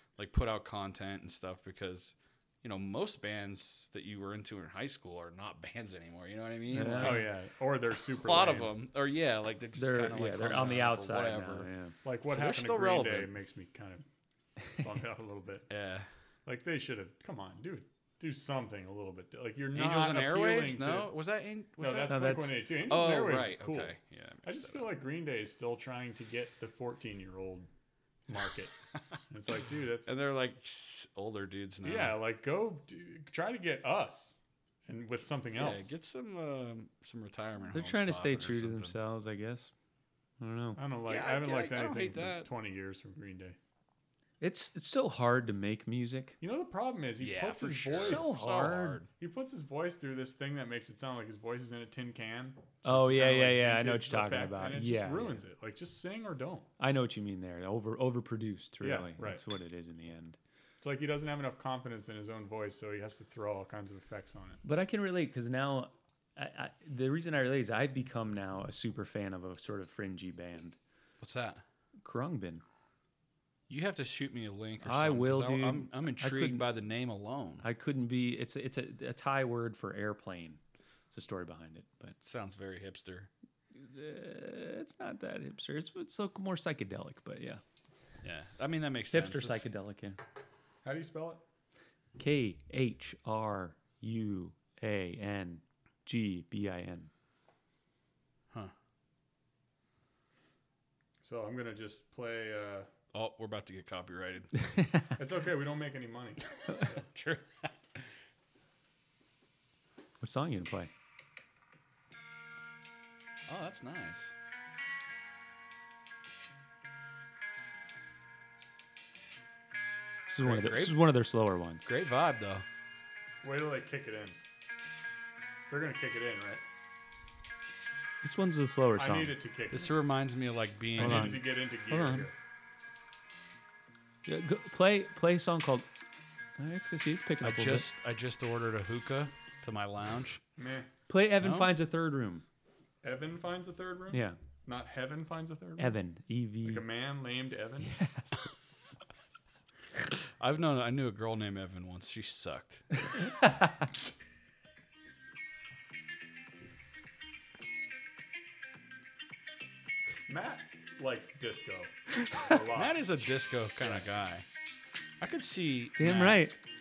like put out content and stuff because you know most bands that you were into in high school are not bands anymore. You know what I mean? Yeah. Like, Oh yeah, or they're super. A lot of lame. them, or yeah, like they're just they're kind of like yeah, they're hung on the up or outside now. whatever. Yeah. Like what So they're happened still to Green Day relevant. makes me kind of bummed out a little bit. Yeah. Like they should have. Come on, dude, do something a little bit. Like you're not Angels and appealing Airwaves? to- No, was that? In, was no, that? that's No, Blink that's- One Eighty Two. Angels oh, and Airwaves right. is cool. Okay. Yeah. I just feel like Green Day is still trying to get the 14 year old market. it's like, dude, that's and they're like s- older dudes now. yeah. Like, go do, try to get us and with something Yeah. else. Get some um, some retirement. They're homes trying to stay popping or true to something. themselves, I guess. I don't know. I don't like. Yeah, I haven't I- liked I don't anything hate for that. 20 years from Green Day. It's it's so hard to make music. You know the problem is he Yeah, puts for his sure. voice. So hard. He puts his voice through this thing that makes it sound like his voice is in a tin can. so Oh, it's yeah, kinda yeah, yeah, I know vintage what you're talking effect, about. And it Yeah, just yeah. ruins it. Like just sing or don't. I know what you mean there. Over overproduced, Yeah, really. right. That's what it is in the end. It's like he doesn't have enough confidence in his own voice, so he has to throw all kinds of effects on it. But I can relate because now, I, I, the reason I relate is I've become now a super fan of a sort of fringy band, What's that? Krungbin. You have to shoot me a link. Or I something, 'cause will, dude. I'm, I'm I intrigued couldn't- by the name alone. I couldn't be. It's a, it's a, a Thai word for airplane. It's a story behind it, but Sounds very hipster. uh, it's not that hipster. It's it's so more psychedelic, but yeah, Yeah, I mean that makes hipster sense. It's- psychedelic. Yeah, How do you spell it? K H R U A N G B I N. Huh. So I'm gonna just play. Uh, Oh, we're about to get copyrighted. it's okay. We don't make any money. True. What song you gonna play? Oh, that's nice. This is one of Grape- the, this grape? is one of their slower ones. Great vibe though. Wait till they kick it in. They're gonna kick it in, right? This one's the slower song. I need it to kick. This in. reminds me of like being. Hold I on. need it to get into gear. Hold on. Here. Yeah, go, play play a song called. All right, let's go see. It's picking I up a little bit. just I just ordered a hookah to my lounge. Meh. Play Evan No? finds a third room. Evan finds a third room. Yeah, Not heaven finds a third room. Evan E V. Like a man named Evan. I've known I knew a girl named Evan once. She sucked. Matt likes disco a lot. Matt is a disco kind of guy. I could see. Damn Matt right.